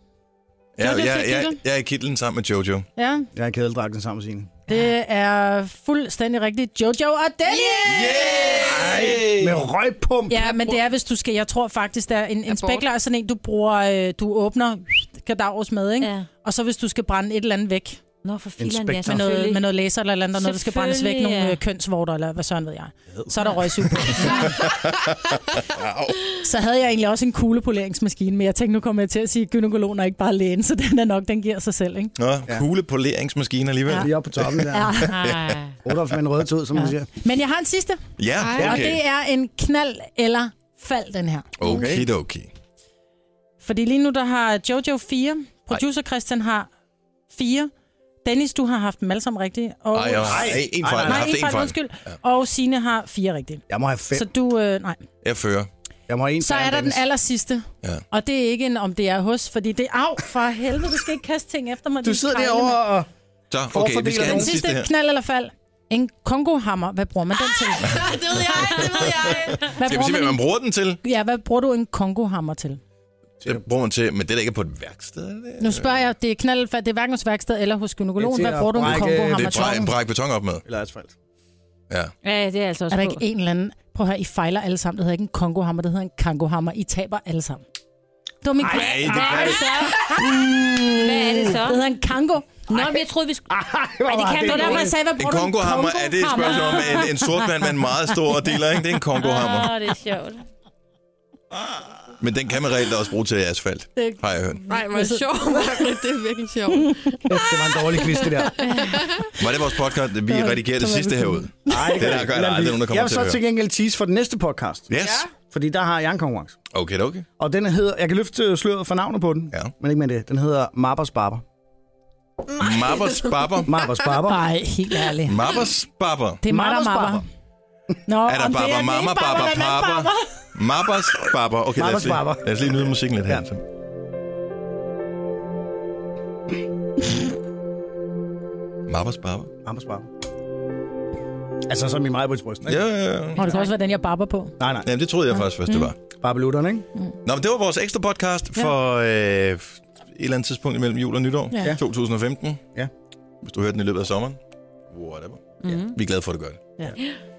Ja, Jojo jeg, fik jeg, titlen. jeg er i kitlen sammen med Jojo. Ja, Jeg har kædeldragten sammen med sine. det er fuldstændig rigtigt. Jojo og Delia! Med røgpump. Ja, men det er, hvis du skal... Jeg tror faktisk, der er en, en Abort. spækler er sådan en, du bruger... øh, Du åbner kadavers med, ikke? Ja. Og så hvis du skal brænde et eller andet væk Nå, for filan, ja, Inspektor. med noget, selvfølgelig. med noget laser eller et eller andet, og noget, der skal brændes væk, Selvfølgelig, nogle ja. øh, kønsvorter eller hvad søren ved jeg, så er der røgsug på. så havde jeg egentlig også en kuglepoleringsmaskine, men jeg tænkte, nu kommer jeg til at sige gynækolog, og ikke bare lægen, så den er nok, den giver sig selv, ikke? Nå, kuglepoleringsmaskine alligevel. Lige oppe på toppen der. Ja. Ej. Rudolf med en rød tød, som man siger. Men jeg har en sidste, Ja, og okay. det er en knald eller fald, den her. Okay, okay. Fordi lige nu, der har Jojo 4, producer Christian har 4, Dennis, du har haft dem alle sammen rigtige, og... Ej, jeg har ej, en fejl. Jeg har Nej, haft en en fejl, fejl. undskyld. Og Sine har fire rigtige. Jeg må have fem. Så du, øh, nej. Jeg fører. Jeg må have en Så færre er der den end Dennis. aller sidste. Ja. Og det er ikke en, om det er hos, fordi det er af for helvede, du skal ikke kaste ting efter mig. Du din sidder krejle derovre mand. og... Så, okay, vi skal Forfordeler have Den den sidste sidste her. knald eller fald. En kongohammer, hvad bruger man den til? det ved jeg, det ved jeg. Hvad Skal vi bruger se, hvad man man bruger den til? en, ja, hvad bruger du en kongohammer til? Det bruger man til, men det er da ikke på et værksted. er det? Nu spørger jeg, det er knald eller fald, det er hverken hos værksted eller hos Det er gynekologen. til Hvad at bruger du en brække- Det kongohammer er til? bræk, bræk beton op med. Eller asfalt. Ja. Ja, det er altså også Er der på. ikke en eller anden... Prøv at høre, I fejler alle sammen. Det hedder ikke en kongohammer, det hedder en kangohammer. I taber alle sammen. Det var min Ej, Ej, det, det Hvad er kan det så? Hvad er det så? hedder en kango. Nå, men jeg troede, vi skulle... Ej, det kan Det var derfor, jeg sagde, hvad En bruger du kongohammer, er det et spørgsmål om en, en sort mand med en meget stor dealer, ikke? Det er en kongohammer. Åh, det er sjovt. Men den kan man reelt også bruge til asfalt, Det- har jeg hørt. Nej, hvor er det sjovt. Margrit. Det er virkelig sjovt. Det var en dårlig quiz, det der. Var det vores podcast? Vi redigerer det var sidste vi herud. Nej, Det er der gør der aldrig nogen, der kommer Jeg vil til så at til gengæld tease for den næste podcast. Yes. Fordi der har jeg en konkurrence. Okay, okay. Og den hedder... Jeg kan løfte sløret for navnet på den. Ja. Men ikke med det. Den hedder Marbers Barber. Mappers babber. Marbers Barber. Nej, helt ærligt. Mappers babber. Det er mig, der Mamas mapper. barber. Nå, Er der om det babber, den mamma, ene barber babber, eller den anden papper? barber? Mappers babber. Okay, lad os, Mappers lige, babber. lad os lige nyde musikken lidt her. Ja. så. Mappers babber. Marbers Barber. Altså som i mig på brysten, ikke? Ja, ja, ja. Nå, det kan også være den, jeg barber på. Nej, nej. Jamen, det troede jeg faktisk først, det var. Barbelutterne, ikke? Nå, men det var vores ekstra podcast for øh, et eller andet tidspunkt imellem jul og nytår. Ja. 2015. Ja. Hvis du hørte den i løbet af sommeren. Whatever. Vi er glade for, at du gør det.